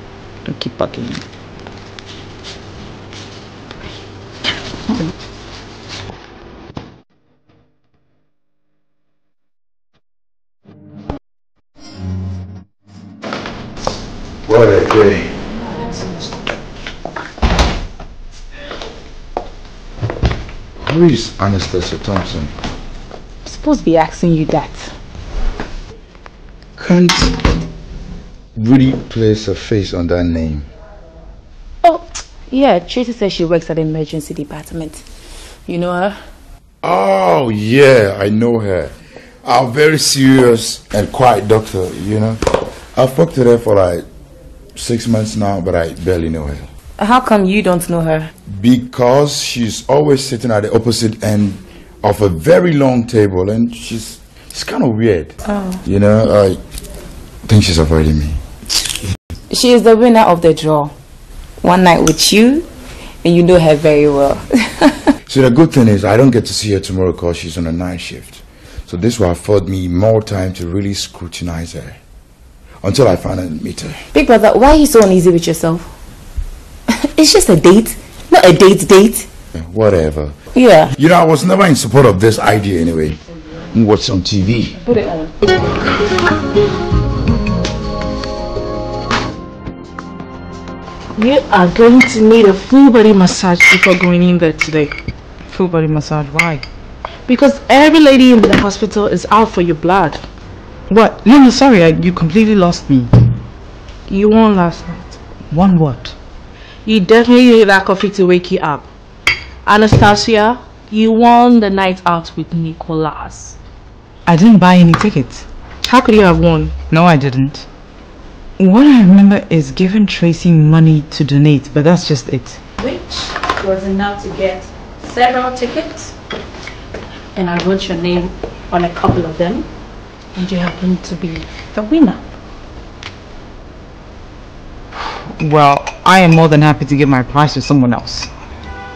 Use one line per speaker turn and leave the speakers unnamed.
Don't keep bugging me.
What a day. Who is Anastasia Thompson?
I'm supposed to be asking you that.
Can't really place a face on that name.
Oh, yeah, Tracy says she works at the emergency department. You know her?
Oh, yeah, I know her. A very serious and quiet doctor, you know. I've worked with her for like six months now, but I barely know her.
How come you don't know her?
Because she's always sitting at the opposite end of a very long table and she's, she's kind of weird.
Oh.
You know, I think she's avoiding me.
She is the winner of the draw. One night with you, and you know her very well.
So the good thing is I don't get to see her tomorrow because she's on a night shift. So this will afford me more time to really scrutinize her until I finally meet her.
Big brother, why are you so uneasy with yourself? It's just a date, not a date date.
Whatever.
Yeah.
You know, I was never in support of this idea anyway. Watch some TV.
Put it on.
You are going to need a full body massage before going in there today.
Full body massage, why?
Because every lady in the hospital is out for your blood.
What? No, no, sorry, I, you completely lost me.
You won last night.
One what?
You definitely need that coffee to wake you up. Anastasia, you won the night out with Nicholas.
I didn't buy any tickets.
How could you have won?
No, I didn't. What I remember is giving Tracy money to donate, but that's just it.
Which was enough to get several tickets. And I wrote your name on a couple of them. And you happen to be the winner.
Well, I am more than happy to give my prize to someone else.